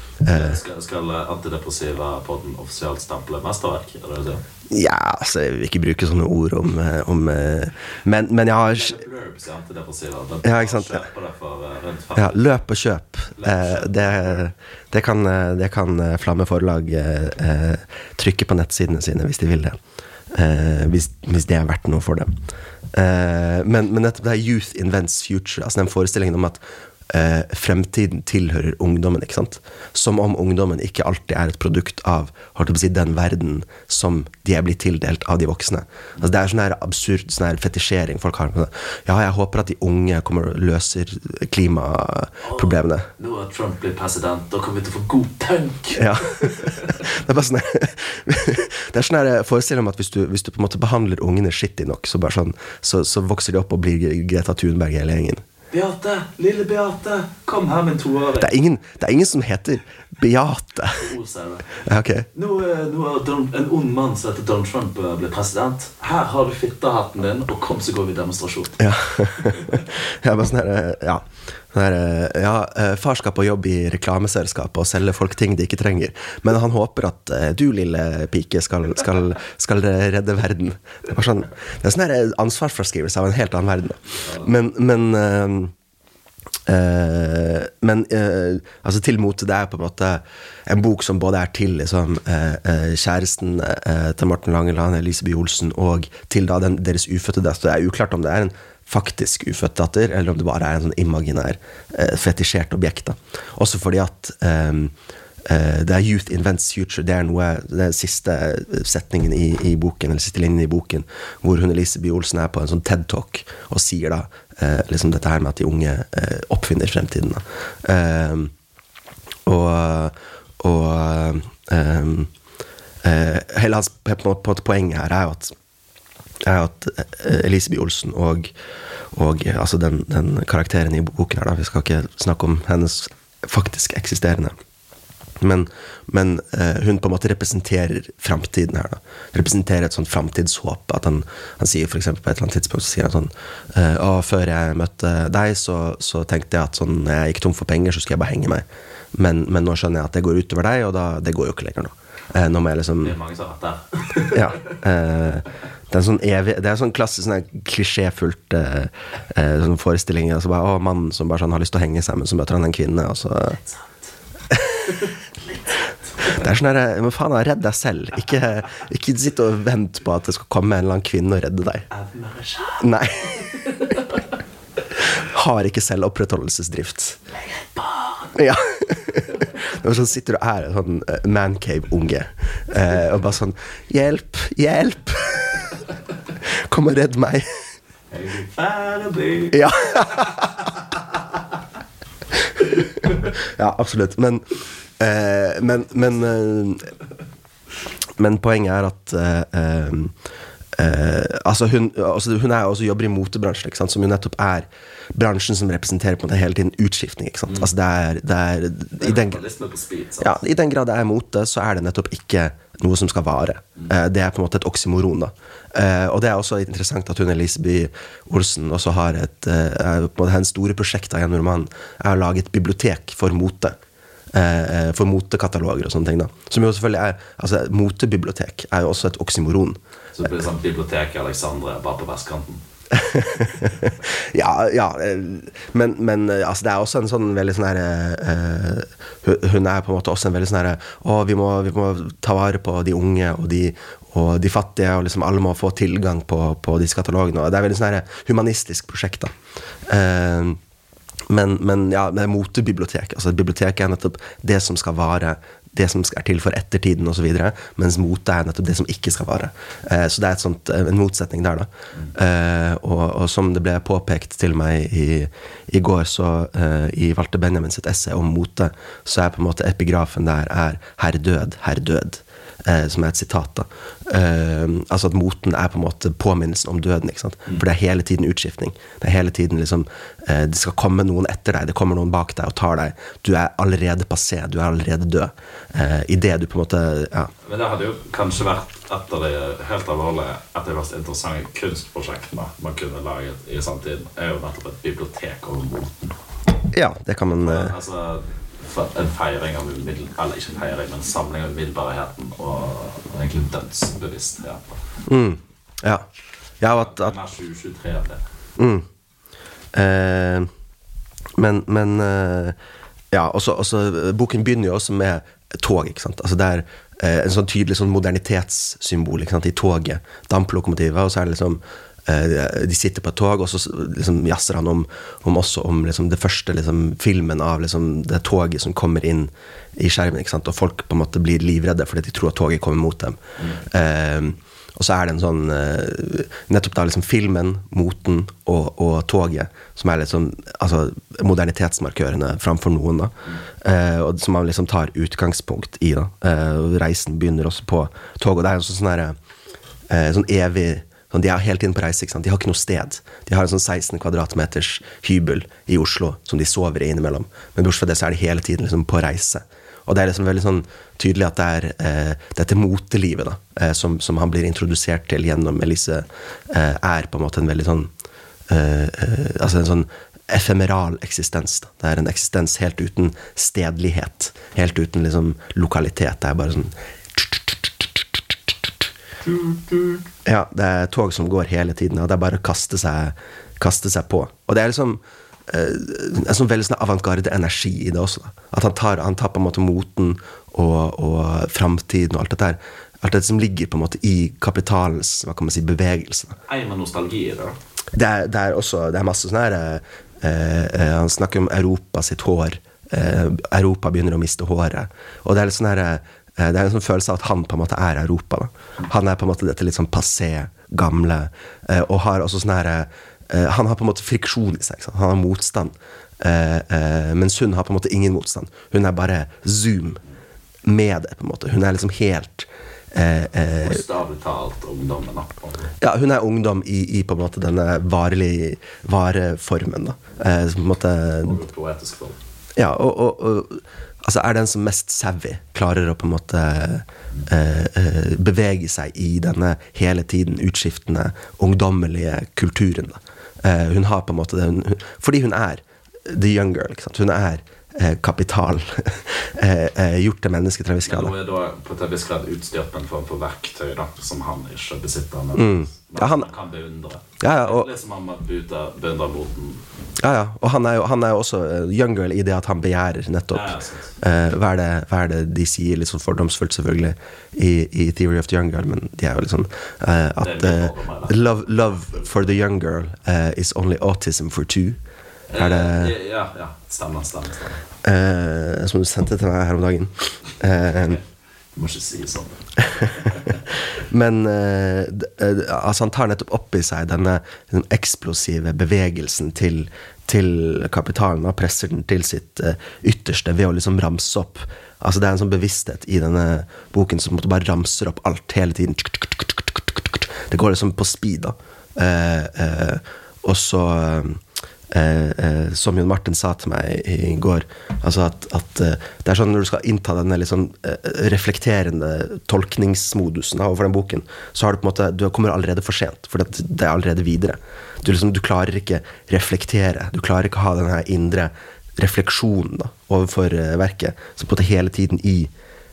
Eh, Skal, skal antidepressiva podden offisielt stemple mesterverk? Er det det ja, altså, jeg vil ikke bruke sånne ord om, eh, om eh, men, men jeg har. Den Ja, ikke sant, ja. Løp og kjøp. Det, det, kan, det kan Flamme Forlag trykke på nettsidene sine hvis de vil det. Hvis, hvis det er verdt noe for dem. Men, men nettopp det er Youth Invents Future, altså den forestillingen om at eh, fremtiden tilhører ungdommen. ikke sant? Som om ungdommen ikke alltid er et produkt av si, den verden som de er blitt tildelt av de voksne. Altså Det er sånn her absurd sånn her fetisjering folk har. Ja, jeg håper at de unge kommer og løser klimaproblemene. Nå har Trump blitt president, da kommer vi til å få god punk! Ja. Det er bare sånn Det er sånn her forestilling om at hvis du, hvis du på en måte behandler ungene skittig nok, så, sånn, så, så vokser de opp og blir Greta Thunberg hele gjengen. Beate! Lille Beate! Kom her, min toåring. Det er ingen, det er ingen som heter Beate. okay. Nå, har nå er Don, en ond mann som heter Donald Trump eh, blitt president. Her har du fittehatten din, og kom, så går vi i demonstrasjon. Ja. Jeg bare sånn her, ja. Sånn her, ja, eh, far skal på jobb i reklameselskapet og selge folk ting de ikke trenger. Men han håper at eh, du, lille pike, skal, skal, skal redde verden. Det er sånn, det er sånn ansvarsfraskrivelse av en helt annen verden. Men, men øh, Eh, men øh, altså til mote, det er på en måte en bok som både er til liksom, eh, eh, kjæresten eh, til Morten Langeland, Elise Bye Olsen, og til da den, deres ufødte datter. Det er uklart om det er en faktisk ufødt datter, eller om det bare er en sånn imaginær, eh, fetisjert objekt. da. Også fordi at eh, eh, det er 'Youth Invents Future'. Det er noe, er siste setningen i, i boken, eller siste linjen i boken, hvor hun Elise Bye Olsen er på en sånn TED-talk og sier da eh, liksom dette her med at de unge eh, oppfinner fremtiden. Eh, og og eh, eh, hele hans på på poeng her er jo at er at Elisabeth Olsen og, og eh, altså den, den karakteren i boken her, da, vi skal ikke snakke om hennes faktisk eksisterende. Men, men eh, hun på en måte representerer framtiden her. da Representerer et sånt framtidshåp. At han, han sier for eksempel på et eller annet tidspunkt så sier han sånn eh, Å, før jeg møtte deg, så, så tenkte jeg at sånn, når jeg gikk tom for penger, så skulle jeg bare henge meg. Men, men nå skjønner jeg at det går utover deg, og da, det går jo ikke lenger nå. Eh, nå må jeg liksom Det er mange som har vært der. ja. Eh, det er en sånn evig Det er sånn klassisk sånn klisjéfullt eh, eh, sånn forestilling. Altså bare, å, mannen som bare sånn har lyst til å henge seg, men så møter han en kvinne, og så Det er sånn herre Men faen, redd deg selv. Ikke, ikke sitt og vent på at det skal komme en eller annen kvinne og redde deg. Nei. Har ikke selv opprettholdelsesdrift. Ja. Og så sitter du her, sånn eh, mancave-unge, eh, og bare sånn Hjelp! Hjelp! Kom og redd meg. Ja. ja, absolutt. Men eh, Men, men, eh, men poenget er at eh, eh, altså hun, altså hun er også jobber i motebransjen, som jo nettopp er bransjen som representerer på en måte hele tiden utskiftning. Sant? Altså det er, det er i den, speed. ja, I den grad det er mote, så er det nettopp ikke noe som skal vare. Eh, det er på en måte et oksymoron. da. Uh, og det er også interessant at hun Elise Olsen også har et er på Hennes store prosjekt av en roman er å lage et bibliotek for mote. For motekataloger og sånne ting. da. Som jo selvfølgelig er, altså Motebibliotek er jo også et oksymoron. Så det blir sånn bibliotek i Alexandria bare på vestkanten. ja, ja eh, men, men eh, altså, det er også en sånn veldig sånn herre uh, hun- Hun er på en måte også en veldig sånn herre Å, vi må, vi må ta vare på de unge og de, og de fattige, og liksom alle må få tilgang på, på disse katalogene. Og det er veldig sånn herre humanistisk prosjekt, da. Uh, men, men ja, det er motebibliotek. Altså, biblioteket er nettopp det som skal vare, det som er til for ettertiden osv., mens mote er nettopp det som ikke skal vare. Eh, så det er sånt, eh, en motsetning der, da. Eh, og, og som det ble påpekt til meg i, i går, så i Walter Benjamin sitt essay om mote, så er på en måte epigrafen der er 'herr død, herr død'. Eh, som er et sitat. da. Eh, altså at moten er på en måte påminnelsen om døden. ikke sant? For det er hele tiden utskiftning. Det er hele tiden liksom eh, Det skal komme noen etter deg, det kommer noen bak deg og tar deg. Du er allerede passé, du er allerede død. I Idet du på en måte ja, Men det hadde jo kanskje vært et av de helt alvorlige et av de mest interessante kunstprosjektene man kunne laget i samtiden. er jo nettopp et bibliotek over moten. ja det kan man uh, Altså for en feiring av umiddel... Eller ikke en feiring, men en samling av umiddelbarheten og, og egentlig dødsbevissthet. mm, Ja. ja og at, Det at er mer 2023 enn det. Mm. Eh, men men eh, Ja, også, også, eh, boken begynner jo også med tog, ikke sant. Altså det er eh, en sånn tydelig sånn modernitetssymbol i toget. Damplokomotivet, og så er det liksom de sitter på et tog, og så liksom jazzer han om, om også om liksom det første liksom, filmen av liksom, det toget som kommer inn i skjermen. ikke sant? Og folk på en måte blir livredde fordi de tror at toget kommer mot dem. Eh, og så er det en sånn uh, Nettopp da liksom filmen, moten og, og toget som er sånn altså, modernitetsmarkørene framfor noen. da uh, Og som man liksom tar utgangspunkt i. da eh, Reisen begynner også på toget. Og det er en sånn, sånn, eh, sånn evig sånn, De er hele tiden på reise. ikke sant? De har ikke noe sted. De har en sånn 16 kvadratmeters hybel i Oslo som de sover i innimellom. Men bortsett fra det så er de hele tiden liksom på reise. Og det er liksom veldig sånn tydelig at det er eh, dette motelivet da, eh, som, som han blir introdusert til gjennom Elise, eh, er på en måte en veldig sånn eh, eh, Altså en sånn efemeral eksistens. Da. Det er en eksistens helt uten stedlighet. Helt uten liksom lokalitet. Det er bare sånn Ja, det er tog som går hele tiden, og det er bare å kaste seg, kaste seg på. Og det er liksom eh, en sånn veldig sånn avantgarde-energi i det også. Da. At han tar, han tar på en måte moten og, og framtiden og alt dette her. Alt dette som ligger på en måte i kapitalens hva kan man si, bevegelse. Eier man nostalgi i det. Det er, det er også det er masse sånn her eh, eh, Han snakker om Europa sitt hår. Eh, Europa begynner å miste håret. Og det er litt sånn herre det er en sånn følelse av at han på en måte er Europa. Da. Han er på en måte dette litt sånn passé, gamle, eh, og har også sånn her eh, Han har på en måte friksjon i seg. Han har motstand. Eh, eh, mens hun har på en måte ingen motstand. Hun er bare zoom med det, på en måte. Hun er liksom helt eh, eh, talt ungdommen. da. ja, hun er ungdom i, i på en måte denne varelig, vareformen. Da. Eh, på en måte. Ja, og, og, og altså er den som mest savvy, klarer å på en måte eh, eh, bevege seg i denne hele tiden utskiftende, ungdommelige kulturen. Eh, hun har på en måte det hun, Fordi hun er the young girl. Ikke sant? Hun er kapital. eh, eh, gjort til mennesket til en viss grad. hun er da på en viss grad utstyrt med en form for verktøy da, som han ikke besitter. Men, Mm. Ja, han- kan beundre. Ja, ja, og- liksom som han beundrer, moten. Ja, ja. Og han er jo, han er jo også eh, young girl i det at han begjærer nettopp Ja, eh, hva, er det, hva er det de sier, litt sånn fordomsfullt selvfølgelig, i, i Theory of the Young Girl, men de er jo liksom eh, at eh, love, love for the young girl eh, is only autism for two. Er det Eh, Ja, ja. Stemmer, stemmer. stemmer. eh, Som du sendte til meg her om dagen. Eh, Du må ikke si sånn. Men eh, eh, altså han tar nettopp opp i seg denne, den eksplosive bevegelsen til, til kapitalen og presser den til sitt eh, ytterste ved å liksom ramse opp. Altså Det er en sånn bevissthet i denne boken som bare ramser opp alt hele tiden. Det går liksom på speed, da. Og så eh, eh, Som Jon Martin sa til meg i går, altså at, at eh, det er sånn når du skal innta denne eh, reflekterende tolkningsmodusen overfor den boken, så har du på en måte Du kommer allerede for sent, for det, er allerede videre. Du, liksom, du klarer ikke reflektere. Du klarer ikke ha den her indre refleksjonen da, overfor verket, som på en måte hele tiden i